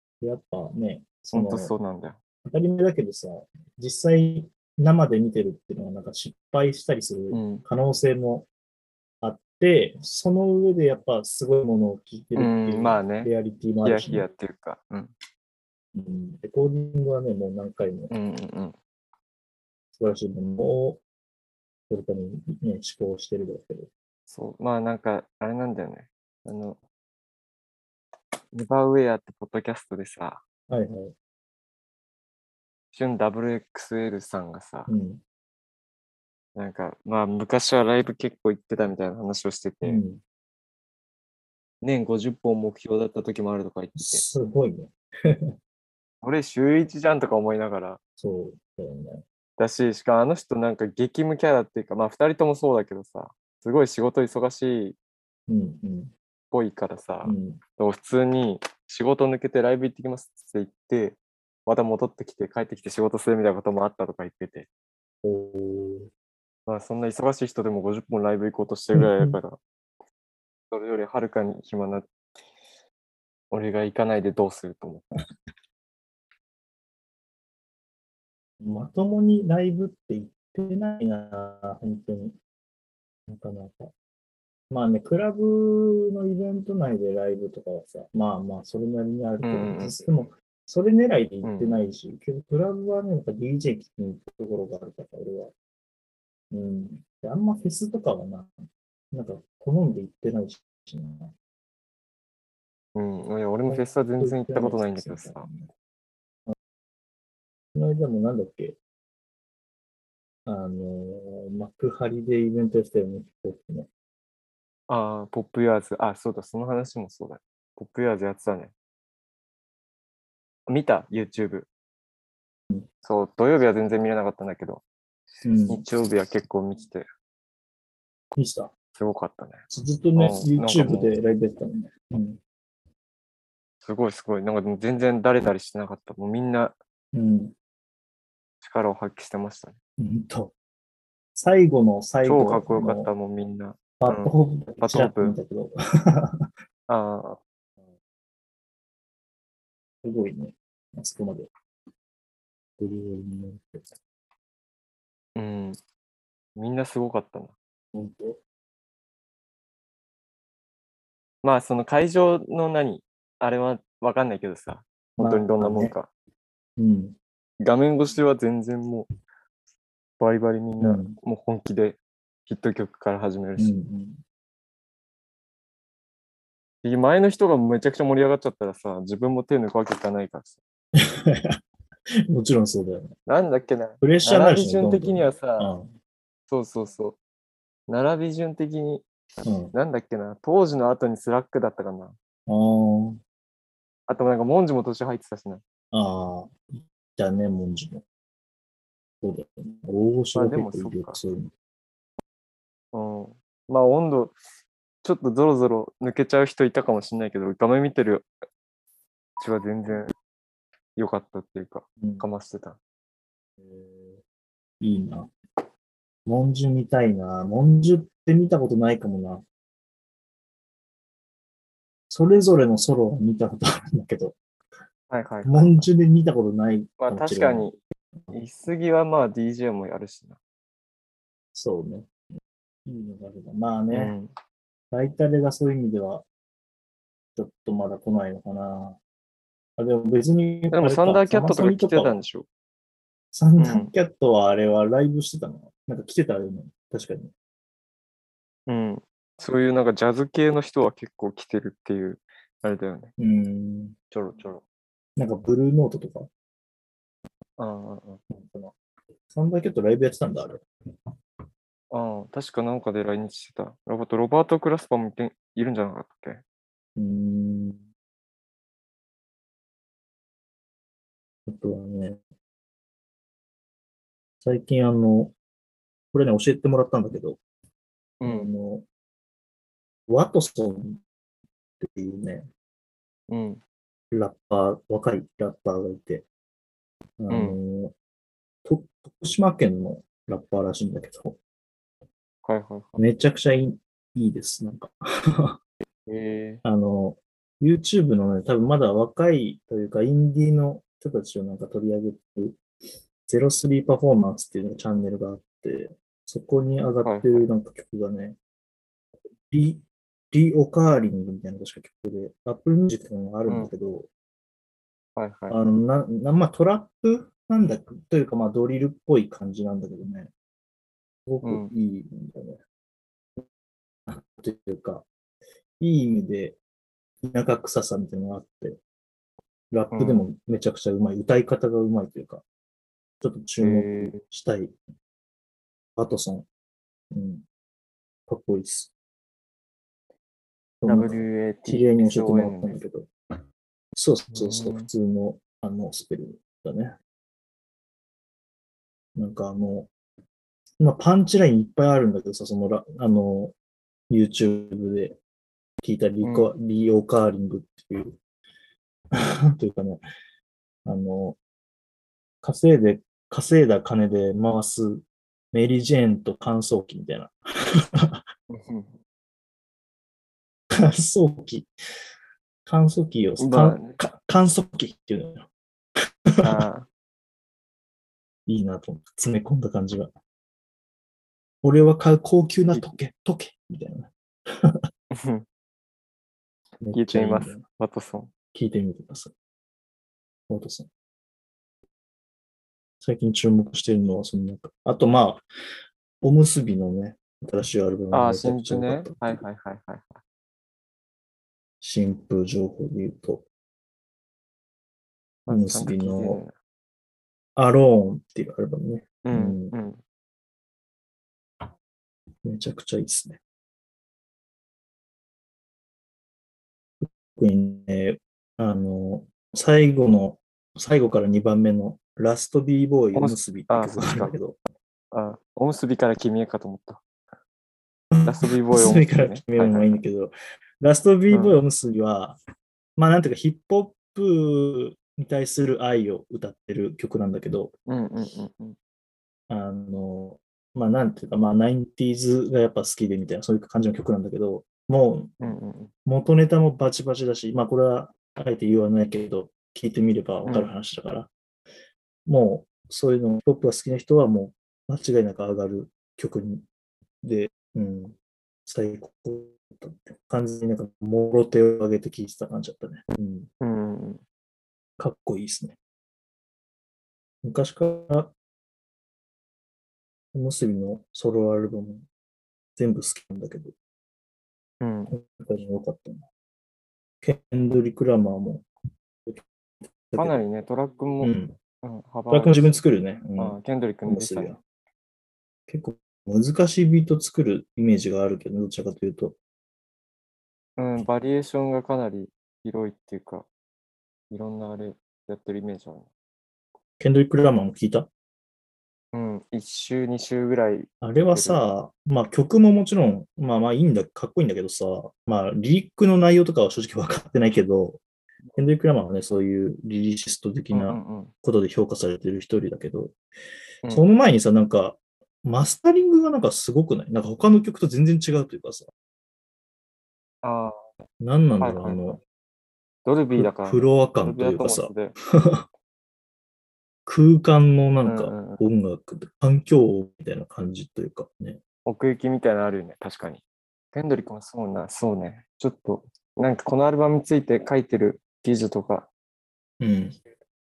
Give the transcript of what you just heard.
ん。やっぱね、そ本の、当そうなんだよ。当たり前だけどさ、実際生で見てるっていうのはなんか失敗したりするうん。可能性もあって、その上でやっぱすごいものを聞いてるっていうう、んまあねリアリティもあヒヤるしヒね、ヤっていうか。うん。うんレコーディングはね、もう何回もうんうんうん。素晴らしいものを、それためにね、思考してるんだけど。そう、まあなんか、あれなんだよね。あの、ネバーウェアってポッドキャストでさ、はいはい。旬 WXL さんがさ、うん。なんか、まあ昔はライブ結構行ってたみたいな話をしてて、うん、年50本目標だった時もあるとか言ってて、すごいね。俺週1じゃんとか思いながら、そうだよね。だし、しかもあの人なんか激務キャラっていうか、まあ2人ともそうだけどさ、すごい仕事忙しいうんうん。ぽいからさ、うん。普通に仕事抜けてライブ行ってきますって言って、また戻ってきて帰ってきて仕事するみたいなこともあったとか言ってて、おーまあそんな忙しい人でも50本ライブ行こうとしてるぐらいだから、それよりはるかに暇な、俺が行かないでどうすると思った。まともにライブって言ってないな、本当に。なかなか。まあね、クラブのイベント内でライブとかはさ、まあまあ、それなりにあるけど、うんうんでも、それ狙いで行ってないし、けど、クラブはね、なんか DJ 聞くところがあるから、俺は。うん。であんまフェスとかはな、なんか好んで行ってないしな。うん、いや俺もフェスは全然行ったことないんだけどさ、この間もなんだっけあのー、幕張でイベントしたよね、ヒップホップの。ああ、ポップヤーズ、あ、そうだ、その話もそうだ。ポップヤーズやってたね。見た ?YouTube うん。そう、土曜日は全然見れなかったんだけど、うん。日曜日は結構見てて、見した。すごかったね。ずっとね、うんなんかも YouTube うでライブやってたのね。うん。すごいすごい。なんかでも全然だれたりしてなかった。もうみんなうん。力を発揮してましたね。うんと。最後の最後超かっこよかった、もうみんな。あの。バットホープ、バッドホープだけど、ああ、すごいね。あそこまで。ブルーに乗ってうん。みんなすごかったな。ほんとまあ、その会場の何あれはわかんないけどさ、本当にどんなもん。か。まあね画面越しは全然もう、バリバリみんうん。うな、ん。もう本気でヒット曲から始めるうんうし、ん。前の人がめちゃくちゃ盛り上がっちゃったらさ、自分も手抜くわけいかないからさ。もちろんそうだよね。なんだっけな、プレッシャーになる並しびね、順的にはさ、どんそうそうそう、並び順的に、どん、うん。うん。なんだっけな、当時の後にスラックだったかな。あーあとなんか、文字も年入ってたしな。あー、だね、もんじも。そうだよね。大御所は結構いるよまあでもそっかそういうのうん。まあ、温度、ちょっとゾロゾロ抜けちゃう人いたかもしれないけど、画面見てるうちは全然良かったっていうか、うんかましてた。えーいいな。もんじゅ見たいな。もんじゅって見たことないかもな。それぞれのソロは見たことあるんだけど、はいはいはい。もんじゅで見たことないまあも確しれかない。に、いすぎはまあ DJ もやるしな。そうね。いいのがあるな。まあうね、ん。ライタレがそういう意味では、ちょっとまだ来ないのかな。あでも別にあれか。でもサンダーキャットとサマソかニ来てたんでしょサンダーキャットはあれはライブしてたの、なんか来てたよね。確かに。うん。そういうなんかジャズ系の人は結構来てるっていう、あれだよね。うーん。ちょろちょろ。なんかブルーノートとか。ああなんかなサンダーキャットライブやってたんだ、あれ。ああ、ああ確かなんかで来日してた。ロバート、ロバート・クラスパーもいているんじゃなかったっけうーん。あとはね、最近あの、これね、教えてもらったんだけど、うあ。の、ワトソンっていうね、うん。ラッパー、若いラッパーがいて、あの、と徳島県のラッパーらしいんだけど、はいはいはめちゃくちゃいいいいです、なんか。い。へえ。あの、YouTube のね、多分まだ若いというか、インディーの人たちをなんか取り上げてる、03パフォーマンスっていうのチャンネルがあって、そこに上がってはいるなんか曲がね、リ、リオカーリングみたいな確か曲で、Apple Music とかにもあるんだけど、はいはい。あの、な、なまあ、トラップなんだというか、まあ、ドリルっぽい感じなんだけどね。すごくうんいいんだよね。というか、いい意味で、田舎臭さみたいなのがあって、ラップでもめちゃくちゃうまい、歌い方がうまいというか、ちょっと注へ目したい。ワトソン。うん。かっこいいっす。 WAT。知り合いに教えてもらったんだけど。そうそうそうう、ん普通の、あの、スペルだね。なんかあの、まあ、パンチラインいっぱいあるんだけどさ、そのラ、あの、YouTube で、聞いたリコ、リオカーリングっていう、 というかね、あの、稼いで、稼いだ金で回すメリー・ジェーンと乾燥機みたいな。乾燥機。乾燥機を、まかあんか乾燥機っていうのよ。 あいいなと思って、詰め込んだ感じが。俺は買う高級な時計、時計みたいな。ーめっちゃんだよ聞いてワトソン。聞いてみてください。ワトソン。最近注目してるのは、そのなんか、あとまあ、おむすびのね、新しいアルバムあがあ、めちゃく新ちゃ婦良かったねっていう。はいはいはいはい。新風情報で言うと、まあうんちゃんと聞いてね次アローンっていうアルバムね、うん、うん。めちゃくちゃいいですね。特にね、あの、最後の、最後から2番目のラスト b ボーイおむすびって曲があるんだけど、あ、おむすびから君へかと 思った。ラストビーボーイおむおすむびすびからね決めるのもいいんだけど、ラスト b ボーイおむすびは、まあなんていうかヒップホップに対する愛を歌ってる曲なんだけど、はいはいうんうんうんうん。あの、まあなんていうか、まあ 90s がやっぱ好きでみたいな、そういう感じの曲なんだけど、もううんうんうん元ネタもバチバチだし、まあこれはあえて言わないけど、聞いてみればわかる話だから、もうそういうの、ヒップホップが好きな人はもう間違いなく上がる曲にで、うん、最高だった。完全になんか、もろ手を上げて聴いてた感じだったね。うん、うんうんうん。かっこいいですね。昔から、おむすびのソロアルバム、全部好きなんだけど、うん今回も良かったな。ケンドリック・ラマーも。かなりね、トラックも、ううん、ん。幅トラックも自分作るよね。うん。あケンドリックに出てたね。結構難しいビート作るイメージがあるけど、どちらかというと。うん、バリエーションがかなり広いっていうか、いろんなあれやってるイメージあるね。ケンドリック・ラマーも聞いたうん、1週、2週ぐらい。あれはさ、まあ曲ももちろん、まあまあいいんだ、かっこいいんだけどさ、まあリリックの内容とかは正直分かってないけど、ケンドリック・ラマーはね、そういうリリシスト的うなんことで評価されてる一人だけど、うんその前にさ、なんか、マスタリングがなんかすごくないなんか他の曲と全然違うというかさ、ああ、何なんだろう、はいはいはいあのドルビーだからね、フロアドル感ビとーいうかさアト、モスで空間のなんうんうんか音楽、環境音みたいな感じというかね。奥行きみたいなのあるよね、確かに。ケンドリックもそうな、そうね。ちょっと、なんかこのアルバムについて書いてる記事とか、うん。